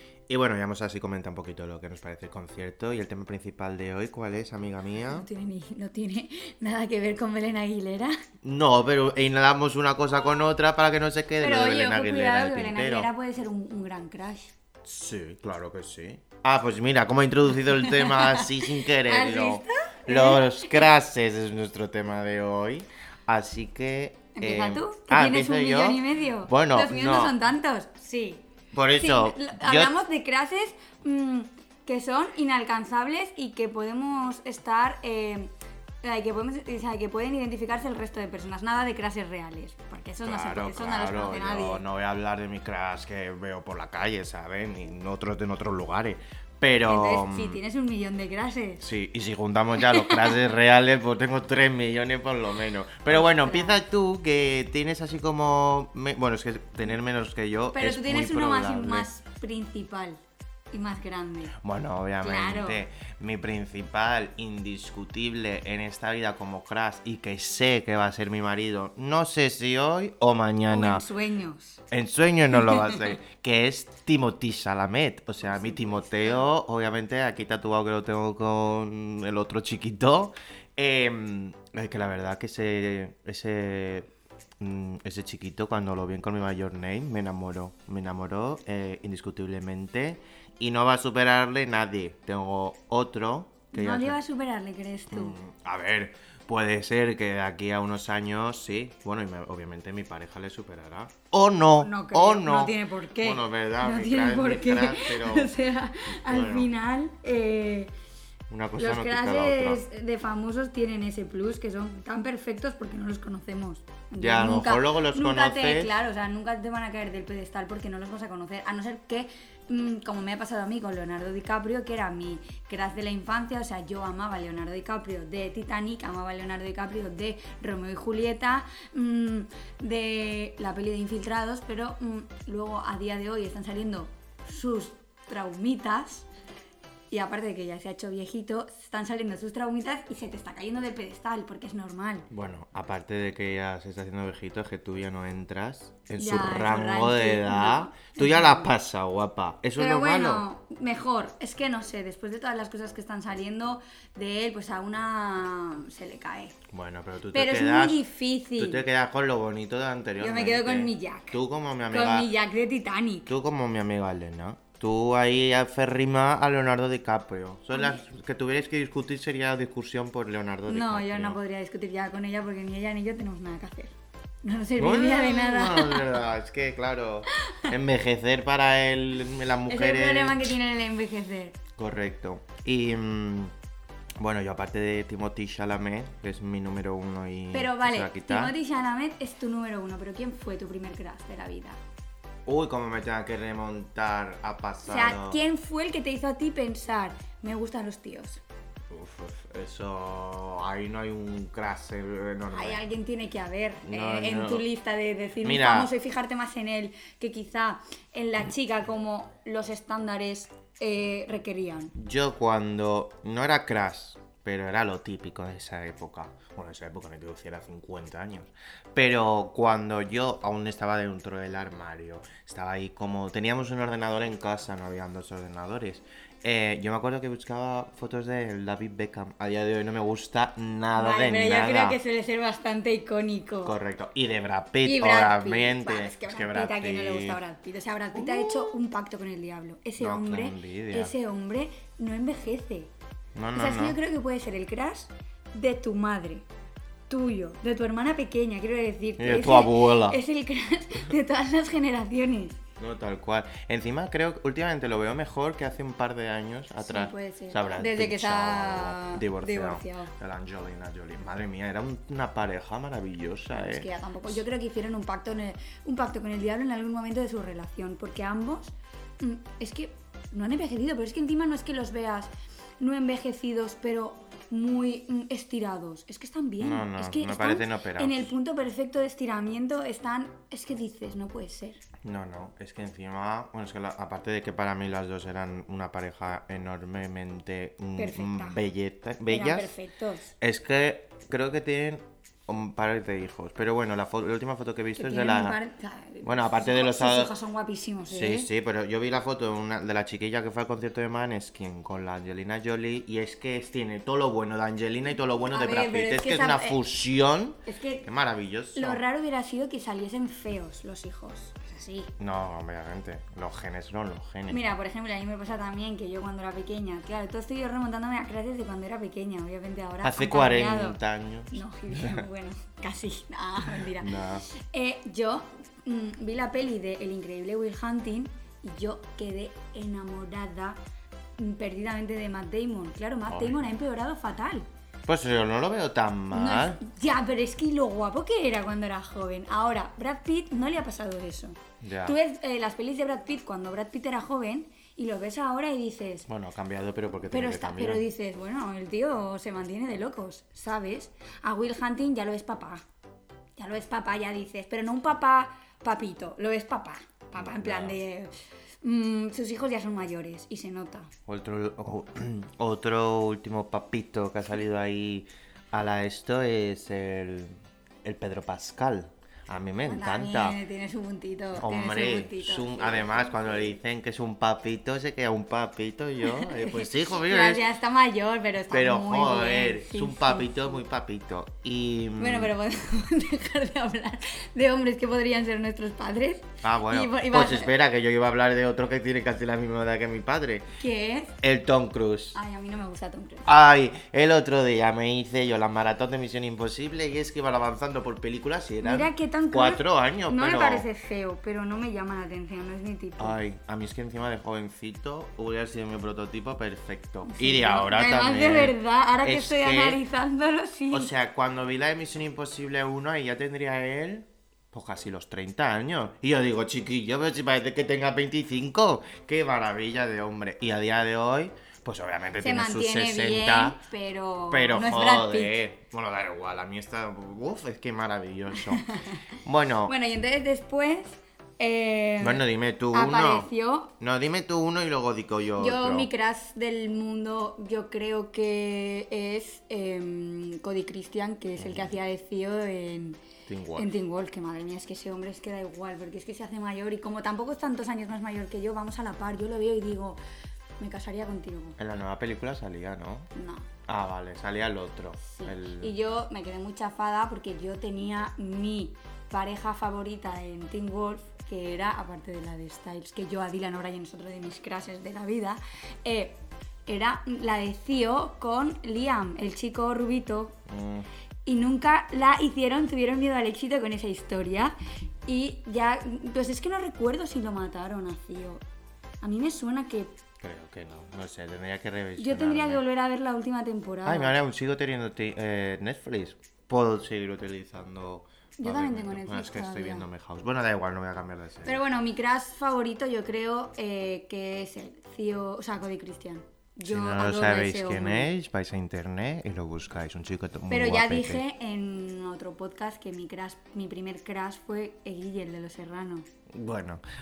Y bueno, ya vamos así comenta un poquito lo que nos parece el concierto y el tema principal de hoy, ¿cuál es, amiga mía? No tiene, ni- no tiene nada que ver con Belén Aguilera. No, pero inhalamos una cosa con otra para que no se quede Pero lo de oye, Belén ojo, Aguilera en cuidado que el Belén tintero. Aguilera puede ser un, un gran crush. Sí, claro que sí. Ah, pues mira, cómo he introducido el tema así sin quererlo. ¿Has Los crases es nuestro tema de hoy. Así que. Empieza eh, tú, que ah, tienes un ¿empiezo yo? millón y medio. Bueno, Los míos no, son tantos, sí. Por Sí, eso. lo- yo- hablamos de clases mm, que son inalcanzables y que podemos estar. eh, eh, que, podemos- o sea, que pueden identificarse el resto de personas. Nada de clases reales. Porque eso no, se, Claro, eso no los claro, conoce yo nadie. no voy a hablar de mis crash que veo por la calle, ¿saben? Y en otros, en otros lugares. Pero. Entonces, si tienes un millón de clases. Sí, y si juntamos ya los crashes reales, pues tengo 3 millones por lo menos. Pero bueno, empieza tú, que tienes así como. me- Bueno, es que tener menos que yo. Pero es tú tienes muy uno más, probable. más principal y más grande. Bueno, obviamente, Claro. mi principal indiscutible en esta vida como crash y que sé que va a ser mi marido, no sé si hoy o mañana. O en sueños. En sueño no lo va a hacer. que es Timothy Salamet. O sea, mi Timoteo, obviamente, aquí tatuado que lo tengo con el otro chiquito. Eh, es que la verdad que ese. ese. mm, Ese chiquito, cuando lo vi en con mi mayor name, me enamoró. Me enamoró eh, indiscutiblemente. Y no va a superarle nadie. Tengo otro. Que ya Mm. No le se- va a superarle, crees tú. a ver, puede ser que de aquí a unos años sí. Bueno, y me- obviamente mi pareja le superará. O no. No creo, o no. no. tiene por qué. Bueno, es verdad. No mi tiene crack, mi por qué. crack, pero O sea, al bueno. final, eh, una cosa los no quita la otra. crashes de famosos tienen ese plus que son tan perfectos porque no los conocemos. Entonces, Ya, a lo mejor luego los nunca conoces. Te, claro, o sea, nunca te van a caer del pedestal porque no los vas a conocer. A no ser que, mm, como me ha pasado a mí con Leonardo DiCaprio, que era mi crash de la infancia, o sea, yo amaba a Leonardo DiCaprio de Titanic, amaba a Leonardo DiCaprio de Romeo y Julieta, mm, de la peli de Infiltrados, pero mm, luego a día de hoy están saliendo sus traumitas. Y aparte de que ya se ha hecho viejito, están saliendo sus traumitas y se te está cayendo del pedestal, porque es normal. Bueno, aparte de que ya se está haciendo viejito, es que tú ya no entras en Ya, su en su rango ranking, de edad. no. Tú ya la has pasado, guapa. Eso es Pero lo bueno, malo. mejor. Es que no sé, después de todas las cosas que están saliendo de él, pues a una se le cae. Bueno, pero tú Pero te es quedas. muy difícil. Tú te quedas con lo bonito de anterior. Yo me quedo con mi Jack. Tú como mi amiga. Con mi Jack de Titanic. Tú como mi amiga Elena. Tú ahí aferrima a Leonardo DiCaprio. Son las que tuvierais que discutir sería discusión por Leonardo DiCaprio. No, yo no podría discutir ya con ella porque ni ella ni yo tenemos nada que hacer. No nos serviría Bueno, de nada. no, es verdad, es que claro, envejecer para él, las Es el mujeres. problema que tiene el envejecer. Correcto. Y mm, bueno, yo aparte de Timothy Chalamet, que es mi número uno y Pero se va vale, a quitar. Timothy Chalamet es tu número uno, pero ¿quién fue tu primer crush de la vida? Uy, cómo me tengo que remontar a O pasado. sea, ¿quién fue el que te hizo a ti pensar, me gustan los tíos? Uf, uf, eso ahí no hay un crash eh, enorme. Hay alguien tiene que haber eh, No, en no. tu lista de decir un Mira. famoso y fijarte más en él que quizá en la chica como los estándares eh, requerían. Yo cuando no era Crash, pero era lo típico de esa época. Bueno, esa época me quiero decir, era 50 años. Pero cuando yo aún estaba dentro del armario, estaba ahí como. Teníamos un ordenador en casa, no habían dos ordenadores. Eh, yo me acuerdo que buscaba fotos de David Beckham. A día de hoy no me gusta nada Vale, de pero nada. yo creo que suele ser bastante icónico. Correcto. Y de Brad Pitt, Y Brad Pitt. obviamente. Buah, es que Brad, Pitt, a quien no le gusta Brad Pitt. O sea, Brad Pitt ha hecho un pacto con el diablo. Ese No, qué hombre, envidia. ese hombre no envejece. No, no, o sea, es que no. yo creo que puede ser el crush de tu madre, tuyo, de tu hermana pequeña, quiero decir. Y de tu abuela. Es el crush de todas las generaciones. No, tal cual. Encima creo que últimamente lo veo mejor que hace un par de años atrás. puede ser. Sabrá, Desde Pitt que se ha ha divorciado. divorciado. De la Angelina Jolie. Madre mía, era un- una pareja maravillosa, eh. Es que ya tampoco. Yo creo que hicieron un pacto, en el- un pacto con el diablo en algún momento de su relación, porque ambos mm, es que no han envejecido, pero es que encima no es que los veas no envejecidos, pero muy mm, estirados. Es que están bien. No, no, es que me están parecen operados. En el punto perfecto de estiramiento están. Es que dices, no puede ser. No, no, es que encima, bueno, es que la- aparte de que para mí las dos eran una pareja enormemente mm, mm, Perfecta. belleta- Eran bellas, perfectos. es que creo que tienen un par de hijos. Pero bueno, la, fo- la última foto que he visto Que es de tienen la... un par- o sea, Bueno, sus aparte de hijos- los sus ad- hijos son guapísimos, Sí, ¿eh? sí, pero yo vi la foto de, una, de la chiquilla que fue al concierto de Maneskin con la Angelina Jolie y es que es- tiene todo lo bueno de Angelina y todo lo bueno A de ver, Brad pero Pitt. es Es que que es esa- una eh, fusión. es que Qué maravilloso. Lo raro hubiera sido que saliesen feos los hijos. Es así. No, obviamente. Los genes son los genes. Mira, por ejemplo, a mí me pasa también que yo cuando era pequeña, claro, todo estoy yo remontándome a clases de cuando era pequeña, obviamente ahora. Hace han cambiado. 40 años. No, Gil, bueno, casi. Ah, mentira. Nah. Eh, yo mm, vi la peli de El increíble Will Hunting y yo quedé enamorada mm, perdidamente de Matt Damon. Claro, Matt Ay. Damon ha empeorado fatal. Pues yo no lo veo tan No es- mal. ya, pero es que lo guapo que era cuando era joven. Ahora, Brad Pitt no le ha pasado eso. Ya. Tú ves eh, las pelis de Brad Pitt cuando Brad Pitt era joven y lo ves ahora y dices, Bueno, ha cambiado, pero porque pero, tiene que está, cambiar. pero dices, bueno, el tío se mantiene de locos, ¿sabes? A Will Hunting ya lo es papá. Ya lo es papá, ya dices, pero no un papá papito, lo es papá. Papá en plan Ya. de... mm, sus hijos ya son mayores y se nota. Otro, o- otro último papito que ha salido ahí a la esto es el, el Pedro Pascal. A mí me encanta. También tiene su puntito. tiene su Hombre, puntito, es un- sí. además cuando le dicen que es un papito, se queda un papito yo. eh, Pues hijo mío, Claro, es- ya está mayor, pero está pero muy joder, bien. es sí, un sí. papito muy papito. Y mm, Bueno, pero podemos dejar de hablar de hombres que podrían ser nuestros padres. ah, bueno, Y- y pues va- espera que yo iba a hablar de otro que tiene casi la misma edad que mi padre, ¿Qué es? el Tom Cruise. Ay, a mí no me gusta Tom Cruise. Ay, el otro día me hice yo la maratón de Misión Imposible y es que iban avanzando por películas y eran Mira que Tom Cruise. cuatro años, No pero- Ah, me parece feo, pero no me llama la atención, no es mi tipo. Ay, a mí es que encima de jovencito hubiera sido mi prototipo perfecto. Sí, y de pero ahora además, también. de verdad, ahora que Es estoy analizándolo, sí. O sea, cuando vi la de Misión Imposible 1 y ya tendría él, pues casi los 30 años. Y yo digo, chiquillo, pero si parece que tenga 25. Qué maravilla de hombre. Y a día de hoy, pues obviamente se tiene sus mantiene 60. bien, pero, Pero no es Brad Pitt. joder, bueno, da igual, a mí está. Uf, es que maravilloso. bueno, Bueno, y entonces después Eh, Bueno, dime tú uno. Apareció. No, dime tú uno y luego digo yo. Yo, otro. mi crush del mundo, yo creo que es em, Cody Christian, que es el que hacía de CEO en Teen Wolf. en Teen Wolf, que madre mía, es que ese hombre es que da igual, porque es que se hace mayor y como tampoco es tantos años más mayor que yo, vamos a la par, yo lo veo y digo, me casaría contigo. En la nueva película salía, ¿no? No. Ah, vale, salía el otro. Sí. el- Y yo me quedé muy chafada porque yo tenía mi pareja favorita en Teen Wolf, que era, aparte de la de Styles, que yo a Dylan O'Brien es otro de mis crashes de la vida, eh, era la de Theo con Liam, el chico rubito, Mm, y nunca la hicieron, tuvieron miedo al éxito con esa historia. Y ya, pues es que no recuerdo si lo mataron a Theo. A mí me suena que creo que no. No sé, tendría que revisar. yo tendría que volver a ver la última temporada. Ay, mira, aún sigo teniendo ti- eh, Netflix. Puedo seguir utilizando. Yo A también ver, tengo bueno, Netflix es que estoy todavía. viéndome House. Bueno, da igual, no voy a cambiar de serie. Pero bueno, mi crush favorito yo creo eh, que es el Theo, o sea, Cody Christian. Yo si no lo adoro a sabéis ese quién hombre. es, vais a internet y lo buscáis. Un chico t- muy este. Pero ya guapete. dije en otro podcast que mi crush, mi primer crush fue Guille, el de Los Serranos. Bueno.